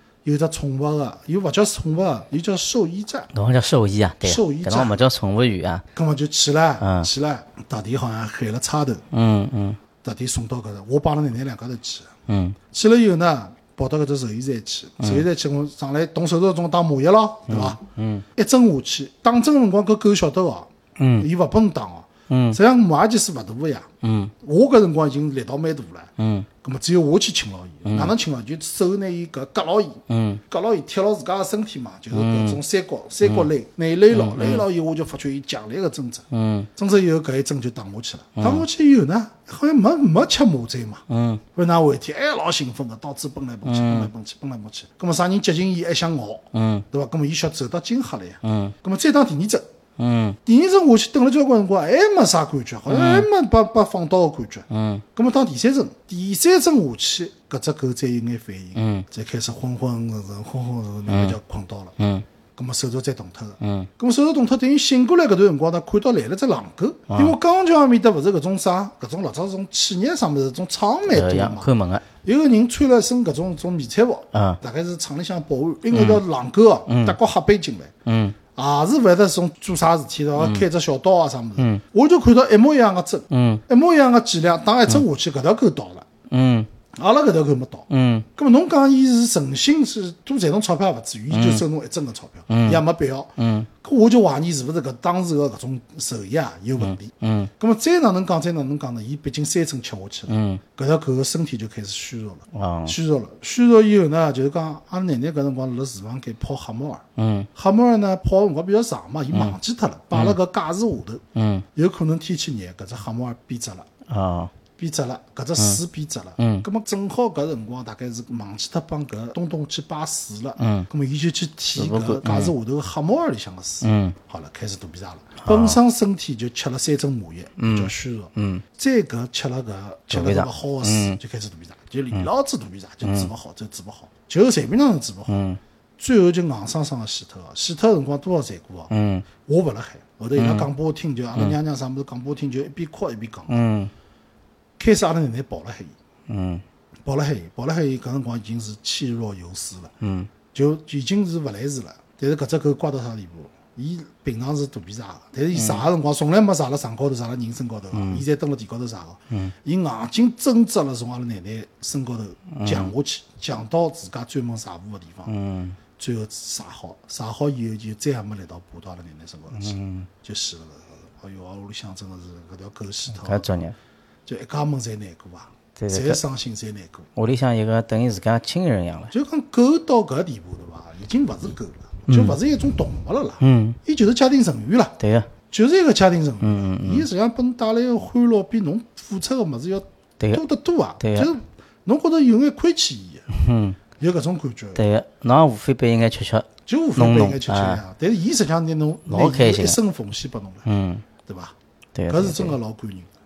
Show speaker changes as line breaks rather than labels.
有只宠物个，又勿叫宠物的，又叫兽医站。
侬好像叫兽医啊，对啊，
兽医
搿种
站
勿叫宠物医院啊。
葛末就去了，去了，特地好像喊了差头，
嗯嗯
特地送到搿搭。我帮阿拉奶奶两家头去的，
嗯
去了以后呢，跑到搿只兽医站去，兽医站去，我上来动手术中打麻药咯，对伐？嗯，一针下去，打针个辰光搿狗晓得哦，嗯，伊勿拨侬打哦，
嗯
实际上马尔济斯勿大个呀，
嗯
我搿辰光已经力道蛮大了。
嗯
咁么只有我去亲牢伊，哪能亲牢？就手拿伊搿夹牢伊，
嗯
夹牢伊贴牢自家个身体嘛，就是搿种三角三角勒，拿伊勒牢，勒牢以后我就发觉伊强烈个挣扎，
嗯
挣扎以后搿一针就打下去了，打下去以后呢，好像没没吃麻醉嘛，
嗯
勿然回天还老兴奋个，到处奔来奔去，奔来奔去，奔来奔去，咁么啥人接近伊还想咬，
嗯
对伐？咁么伊想走到惊吓了呀，
嗯
啊咁么再打第二针。
嗯
第二针我去等了交关辰光，还没啥感觉，好像还没把把放倒个感觉。
嗯，
咁么到第三针，第三针下去，搿只狗再有眼反应，
嗯，
再开始昏昏沉沉，昏昏沉沉，那就困倒了。
嗯
咁么手术再动脱个。
嗯
咁么手术动脱等于醒过来搿段辰光呢，看到来了只狼狗，
啊
因为江桥埃面搭勿是搿种啥，搿种老早种企业啥物事，种厂蛮
搿
多个
样
嘛。
看门个，
有个人穿了身搿种种迷彩服，
嗯
大概是厂里向保安，因为条狼狗哦，搭角黑背进来，
嗯
也是勿晓得从做啥事体的，开只小刀啊啥物事，我就看到一模一样个针，
嗯
一模一样个剂量，打一针下去，搿条狗倒了，
嗯
阿拉搿条狗没倒。
嗯
咁么侬讲伊是诚心是多赚侬钞票也勿至于，伊就收侬一针个钞票，也没必要。
嗯
搿我就怀疑是勿是搿当时个搿种手艺啊有问题。
嗯
咁么再哪能讲再哪能讲呢？伊毕竟三针吃下去了，
嗯，
搿条狗个身体就开始虚弱了。
哦
虚弱了，虚弱以后呢，就是讲阿拉奶奶搿辰光辣厨房间泡黑猫儿，
嗯
黑猫儿呢泡个辰光比较长嘛，伊忘记脱了，摆辣搿架子下头，
嗯
有可能天气热，搿只黑猫儿变质了。
哦
变质了，搿只水变质了，
嗯
咁么正好搿辰光大概是忘记脱帮搿东东去摆水了，
嗯
咁么伊就去
只
舔
不过
搿架子下头个黑猫儿里向个水，
嗯啊
好了，开始肚皮大了，本身身体就吃了三针麻药，比较虚弱，
嗯
再搿吃了搿吃了搿个好个
嗯
水，就开始肚皮大，就连牢子肚皮大，就治勿好，就治勿好，就随便哪能治勿好，
嗯
最后就硬生生个死脱个，死脱个辰光多少残酷哦！
嗯
我勿辣海，后头伊拉讲拨我听，就阿拉娘娘啥物事讲拨我听，就一边哭一边讲。
嗯
开始阿拉奶奶抱辣海伊，
嗯
抱辣海伊，抱辣海伊，搿辰光已经是气若游丝了，
嗯
就已经是勿来事了。但是搿只狗乖到啥地步？伊平常是肚皮晒个，但是伊
嗯
晒个辰光从来没晒辣床高头，晒辣人身高头个，啊伊侪蹲辣地高头晒个。
嗯
伊硬劲挣扎了从阿拉奶奶身高头强下去，强到自家专门晒衣个地方。
嗯
最后撒好，撒好以后就再也没来到爬到阿拉奶奶身高头去，
嗯
就死了。哎哟，阿屋里向真的是搿条狗死脱
搿
了，
作孽，
就一家门侪难过啊，
对对
侪伤心，侪难过。
屋里向一个等于自家亲人一样了。
就讲狗到搿地步对伐？已经勿是狗了，就勿是一种动物了啦，
嗯，
伊就是家庭成员了，
对个，
就是一个家庭成
嗯
员。伊实际上拨侬带来个欢乐比侬付出个物事要
对个，
多得多啊，
对
就
个
是侬觉着有眼亏欠伊，啊
嗯，
有搿种感觉。
对个，侬也无非拨应该吃吃。
就无非拨应该吃吃呀。啊但是伊实际上拿侬拿
哎老开
伊
心啊
一生奉献拨侬了，
嗯，
对伐？
对
搿
个，
是真个老感人。